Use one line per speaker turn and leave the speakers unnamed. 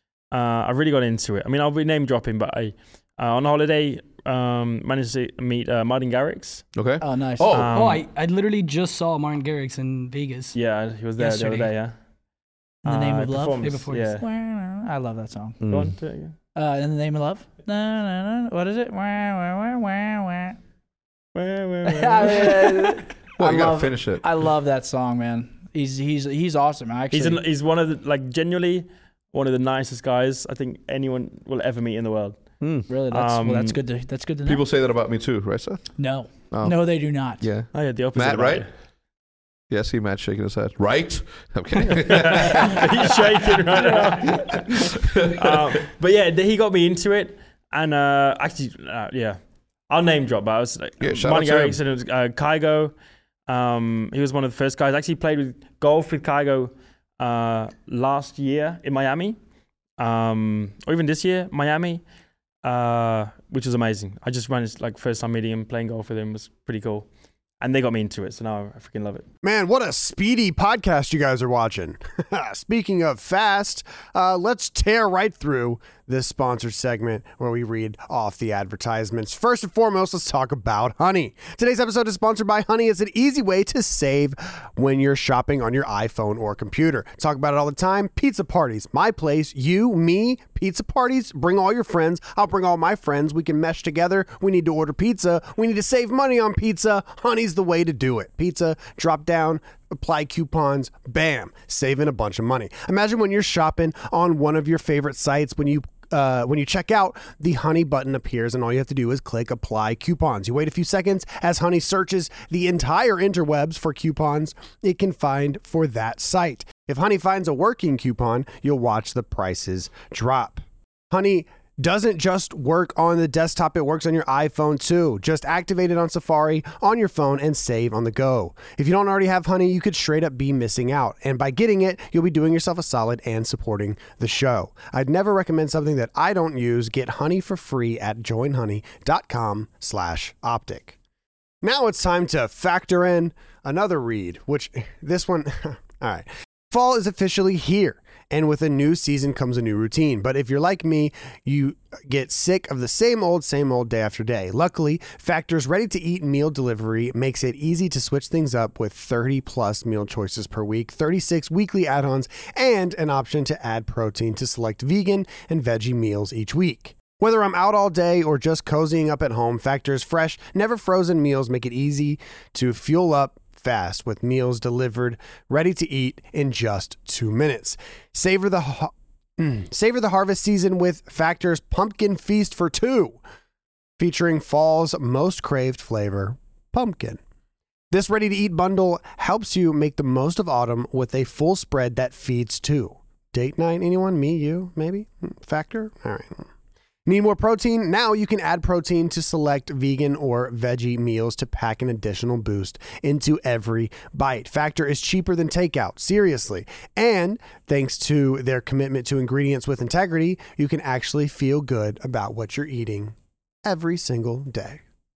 Uh, I've really got into it. I mean, I'll be name dropping, but I uh, on holiday um, managed to meet uh, Martin Garrix.
Okay.
Oh, nice.
Oh,
Um,
oh, I, I literally just saw Martin Garrix in Vegas.
Yeah, he was there the
Yesterday.
other day. Yeah.
In the name
Uh,
of love?
performance,
Day before
yeah. Hmm.
I love that song.
Mm.
Go on, do it again.
Uh, in the name of love. No, no, no. What is it? Wah, wah, wah, wah, wah.
Wah, wah, wah, wah.
I uh,
Well, you gotta
love-
finish it.
love that song, man. He's he's he's awesome. I actually,
he's an, he's one of the, like genuinely one of the nicest guys I think anyone will ever meet in the world.
Mm.
really that's well,
um,
that's good to that's good to know.
People say that about me too, right, Seth?
no,
Oh.
no, they do not.
Yeah.
I had Oh, the opposite.
Matt,
about
right?
it.
Yeah, I see Matt shaking his head. Right? Okay.
He's shaking right now. um, but yeah, th- he got me into it, and uh, actually, uh, yeah, I'll name drop. But I was like,
Yeah, shout
Martin
out
Garrix and it was, uh, Kygo. Um, he was one of the first guys. I actually played with golf with Kygo uh, last year in Miami, um, or even this year, Miami, uh, which was amazing. I just managed like first time meeting him, playing golf with him was pretty cool, and they got me into it. So now I freaking love it.
Man, what a speedy podcast you guys are watching. Speaking of fast, uh, let's tear right through this sponsored segment where we read off the advertisements. First and foremost, let's talk about Honey. Today's episode is sponsored by Honey. It's an easy way to save when you're shopping on your iPhone or computer. Talk about it all the time. Pizza parties, my place, you, me, pizza parties. Bring all your friends. I'll bring all my friends. We can mesh together. We need to order pizza. We need to save money on pizza. Honey's the way to do it. Pizza, drop down, apply coupons, bam, saving a bunch of money. Imagine when you're shopping on one of your favorite sites when you uh, when you check out, the Honey button appears, and all you have to do is click Apply Coupons. You wait a few seconds as Honey searches the entire interwebs for coupons it can find for that site. If Honey finds a working coupon, you'll watch the prices drop. Honey doesn't just work on the desktop, it works on your iPhone too. Just activate it on Safari on your phone and save on the go. If you don't already have Honey, you could straight up be missing out. And by getting it, you'll be doing yourself a solid and supporting the show. I'd never recommend something that I don't use. Get Honey for free at joinhoney.com slash optic. Now it's time to factor in another read, which this one, all right. Fall is officially here, and with a new season comes a new routine. But if you're like me, you get sick of the same old, same old day after day. Luckily, Factor's ready to eat meal delivery makes it easy to switch things up with 30 plus meal choices per week, 36 weekly add ons, and an option to add protein to select vegan and veggie meals each week. Whether I'm out all day or just cozying up at home, Factor's fresh, never frozen meals make it easy to fuel up fast with meals delivered ready to eat in just 2 minutes. Savor the ho- mm, savor the harvest season with Factor's pumpkin feast for 2, featuring fall's most craved flavor, pumpkin. This ready to eat bundle helps you make the most of autumn with a full spread that feeds two. Date night, anyone? Me, you, maybe? Hmm, Factor? All right. Need more protein? Now you can add protein to select vegan or veggie meals to pack an additional boost into every bite. Factor is cheaper than takeout, seriously. And thanks to their commitment to ingredients with integrity, you can actually feel good about what you're eating every single day.